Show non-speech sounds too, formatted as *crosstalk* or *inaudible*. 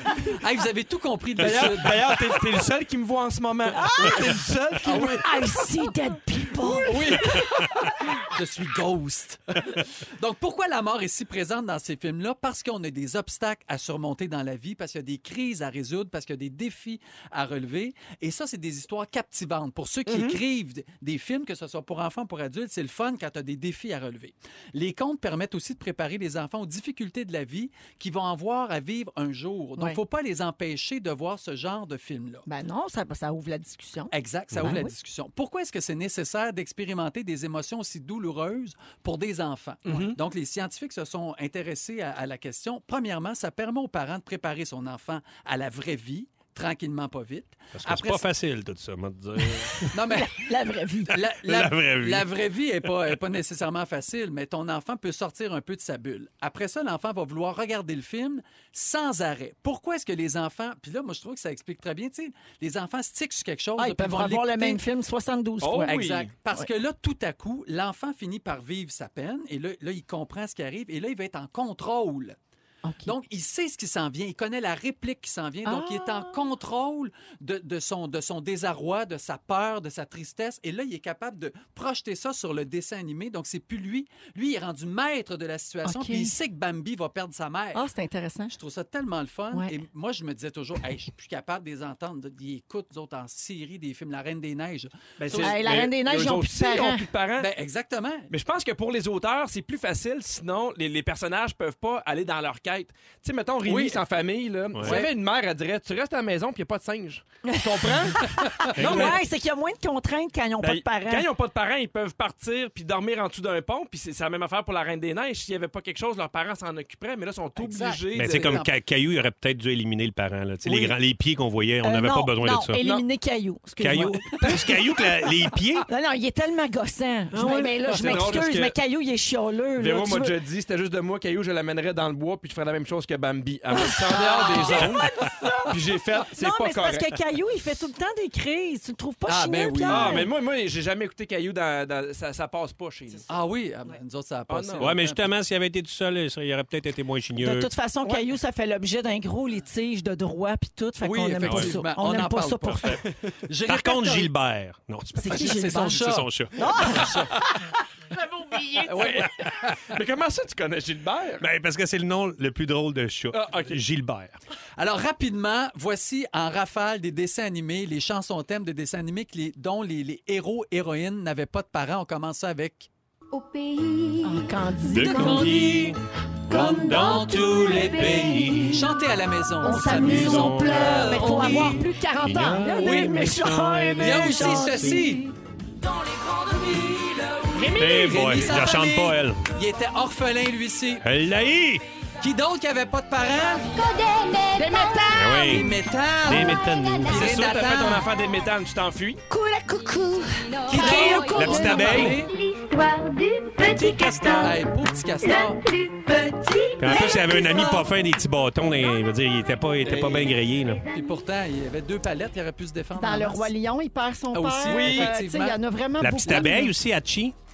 Hey, vous avez tout compris Ah! de D'ailleurs, l'étude. d'ailleurs, t'es, t'es le seul qui me voit en ce moment. Ah, T'es le seul Ah Ah qui me voit. I see dead people. Oui. *laughs* Je suis ghost. *laughs* Donc, pourquoi la mort est si présente dans ces films-là? Parce qu'on a des obstacles à surmonter dans la vie, parce qu'il y a des crises à résoudre, parce qu'il y a des défis à relever. Et ça, c'est des histoires captivantes. Pour ceux qui écrivent d- des films, que ce soit pour enfants ou pour adultes, c'est le fun quand tu as des défis à relever. Les contes permettent aussi de préparer les enfants aux difficultés de la vie qu'ils vont avoir à vivre un jour. Donc, il Ouais. faut pas les empêcher de voir ce genre de films-là. Ben non, ça, ça ouvre la discussion. Exact, Ah, ça Ouais. ouvre la Oui. discussion. Pourquoi est-ce que c'est nécessaire d'expérimenter des émotions aussi douloureuses pour des enfants? Mhm. Donc, les scientifiques se sont intéressés à, à la question. Premièrement, ça permet aux parents de préparer son enfant à la vraie vie, tranquillement, pas vite. Parce que c'est pas facile, tout ça, moi, de dire. Non, mais... *laughs* La vraie vie. La, La vraie vie. La vraie vie n'est pas, est pas nécessairement facile, mais ton enfant peut sortir un peu de sa bulle. Après ça, l'enfant va vouloir regarder le film sans arrêt. Pourquoi est-ce que les enfants... Puis là, moi, je trouve que ça explique très bien, tu sais, les enfants stickent sur quelque chose. Ah, puis ils peuvent vont revoir le l'écouter. même film 72 Oh, fois. oui. Exact. Parce que là, tout à coup, l'enfant finit par vivre sa peine et là, là, il comprend ce qui arrive et là, il va être en contrôle. OK. Donc, il sait ce qui s'en vient, il connaît la réplique qui s'en vient, donc il est en Ah! contrôle de, de son, de son désarroi, de sa peur, de sa tristesse, et là, il est capable de projeter ça sur le dessin animé, donc c'est plus lui. Lui, il est rendu maître de la situation, OK. puis il sait que Bambi va perdre sa mère. Ah, c'est intéressant. Je trouve ça tellement le fun. Ouais. Et moi, je me disais toujours, hey, je suis plus capable de les entendre. de- Ils écoutent, nous autres, en série des films La Reine des Neiges. Ben, c'est- Hey, la mais Reine des Neiges, eux ils ont plus de aussi, parents. plus de parents. Ben, exactement. Mais je pense que pour les auteurs, c'est plus facile, sinon les, les personnages peuvent pas aller dans leur quête. Tu sais, mettons, Rémi, Oui. sans famille, là. Ouais. S'il y avait une mère, elle dirait Tu restes à la maison, puis il n'y a pas de *laughs* singe. Tu comprends? non, mais- Ouais, c'est qu'il y a moins de contraintes quand ils n'ont pas Ben, de parents. Quand ils n'ont pas de parents, ils peuvent partir puis dormir en dessous d'un pont. Puis c'est c'est la même affaire pour la Reine des Neiges. S'il n'y avait pas quelque chose, leurs parents s'en occuperaient. Mais là, ils sont Exact. obligés. Mais de- c'est Ben, comme Ca- Caillou, il aurait peut-être dû éliminer le parent. Là. Tu sais, Oui. Les, grands, les pieds qu'on voyait, on Euh, n'avait non, pas besoin non, de ça. éliminer Caillou. excuse-moi. Caillou, plus Caillou que la- les pieds. Non, non, il est tellement gossant. Je me- ben là, je Ah C'est drôle parce m'excuse, que- mais Caillou, il est chioleux. là, Véro tu m'a veux- déjà dit, c'était juste de moi, Caillou, je l'amènerais dans le bois puis je ferais la même chose que Bambi. Elle m'a *laughs* dit, en dehors des zones. Puis j'ai fait, c'est Non, pas mais c'est parce correct. que Caillou, il fait tout le temps des crises. Tu le trouves pas Ah, chignon, ben oui. Pierre? Ah, mais moi, moi j'ai jamais écouté Caillou dans. dans- ça, ça passe pas chez nous. Ah oui, ah ben, nous autres, ça a passé. non. Ouais, mais justement, s'il avait été tout seul, euh, il serait- il aurait peut-être été moins De Euh, chigneux. toute façon, Caillou, ça fait l'objet d'un gros litige de droit puis tout. Fait Oui, qu'on n'aime pas ça. effectivement. On On n'aime en pas parle ça pas. pour ça. *laughs* J'ai Par contre, répertorié- Gilbert. Non, c'est C'est pas qui facile. C'est son Gilbert? chat. C'est son chat. J'avais oublié. Ouais. mais comment ça, tu connais Gilbert? Ben, parce que c'est le nom le plus drôle de chat. Ah, ok. Gilbert. Alors, rapidement, voici en rafale des dessins animés, les chansons thèmes de dessins animés que les- dont les, les héros, héroïnes n'avaient pas de parents. On commence ça avec. Au pays. En Candide. Condi, comme dans tous les pays. Chanter à la maison. On s'amuse, on pleure, mais faut on rit. avoir plus de 40 ans. Euh, Il y en a Il y en a des des méchants méchants et et Il y a des aussi gentils. ceci. Eh Rémi, boy, sa je la chante famille. pas, elle. Il était orphelin, lui aussi. Elle l'a eu! Qui d'autre qui avait pas de parents? Des métals. Ben Les oui. Des métals. méthanes. C'est sûr, t'as fait Nathan. ton enfant des méthanes, tu t'enfuis. Qui Ah, d'autre? La petite abeille. L'histoire du petit castor. Hey, pauvre petit castor. plus petit. Puis en plus, il avait un ami pas fin des petits bâtons. là, il veut dire, il était pas, il était pas bien grillé. Là. Et pourtant, il y avait deux palettes, il aurait pu se défendre. Dans en le masse. Roi Lion, il perd son Ah, père. aussi, Euh, oui, tu sais, effectivement. Il y en a vraiment La beaucoup. petite abeille aussi, Hachi.